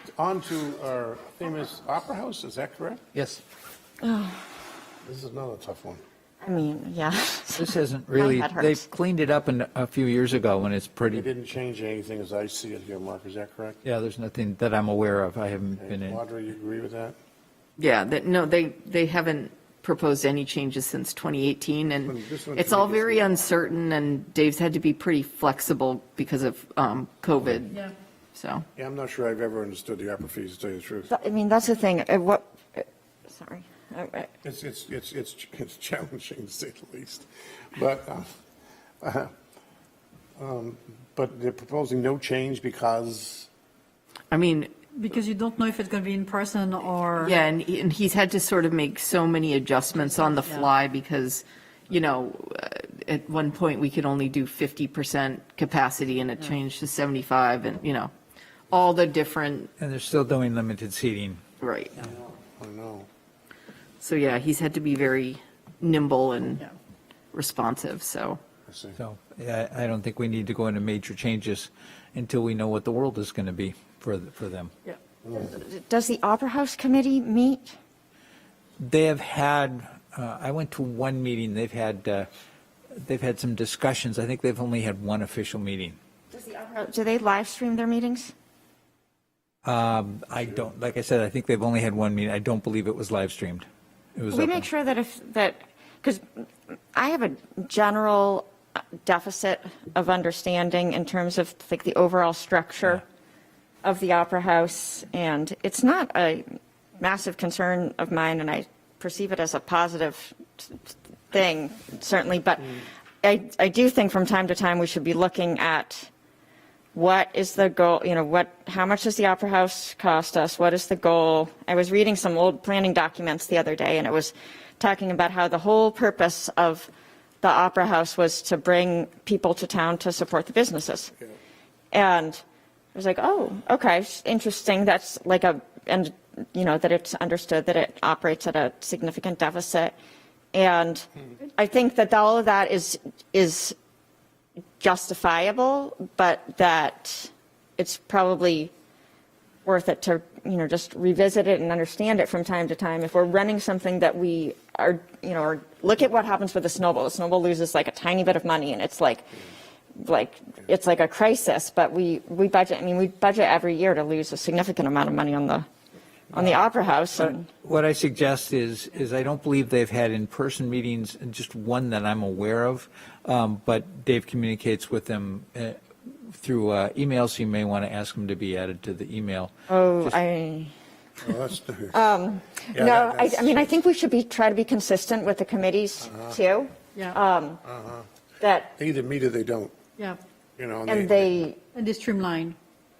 On to our famous Opera House, is that correct? Yes, This is another tough one. I mean, yeah. this isn't really, head hurts. they've cleaned it up in, a few years ago when it's They pretty, didn't change anything as I see it here, Mark, is that correct? yeah, there's nothing that I'm aware of. I haven't been in. Audra, you agree with that? Yeah, that, no, they, they haven't proposed any changes since 2018, Well, and this one's it's all the biggest very one. uncertain, and Dave's had to be pretty flexible because of um, COVID. Yeah. So, Yeah, I'm not sure I've ever understood the opera fees, to tell you the truth. But, I mean, that's the thing, uh, what, uh, sorry. Uh, uh, It's, it's, it's, it's, it's challenging, to say the least. But, uh, uh, um, but they're proposing no change because, I mean, Because you don't know if it's going to be in person or. yeah, and, he- and he's had to sort of make so many adjustments on the Yeah. fly because, you know, uh, at one point, we could only do 50% capacity, and it changed to 75, and, you know, all the different, And they're still doing limited seating. right. I don't know. So, yeah, he's had to be very nimble and Yeah. responsive, so. I see. So yeah, I I don't think we need to go into major changes until we know what the world is going to be for, th- for them. Yeah. Does the Opera House Committee meet? They have had, uh, I went to one meeting, they've had, uh, they've had some discussions. I think they've only had one official meeting. Does the Opera- Do they live stream their meetings? I don't, like I said, I think they've only had one meeting. I don't believe it was live streamed. It was We open. make sure that if, that, because I have a general deficit of understanding in terms of like the overall structure of the Opera House, and it's not a massive concern of mine, and I perceive it as a positive thing, certainly, but I, Mm. I do think from time to time, we should be looking at what is the goal, you know, what, how much does the Opera House cost us? What is the goal? I was reading some old planning documents the other day, and it was talking about how the whole purpose of the Opera House was to bring people to town to support the businesses. And I was like, oh, okay, s- interesting. That's like a, and, you know, that it's understood that it operates at a significant deficit. And I think that all of that is, is justifiable, but that it's probably worth it to, you know, just revisit it and understand it from time to time. If we're running something that we are, you know, or look at what happens with the snowball. The snowball loses like a tiny bit of money and it's like, like, it's like a crisis, but we, we budget, I mean, we budget every year to lose a significant amount of money on the, on the Opera House and. What I suggest is, is I don't believe they've had in-person meetings, and just one that I'm aware of, um, but Dave communicates with them uh, through uh, email, so you may want to ask him to be added to the email. Oh, I, Well, that's- Yeah, that- no, I, that's- Uh-huh. I mean, I think we should be, try to be consistent with the committees too. Yeah. Um, that They uh-huh. either meet or they don't, Yeah. you know. And they, And they streamline.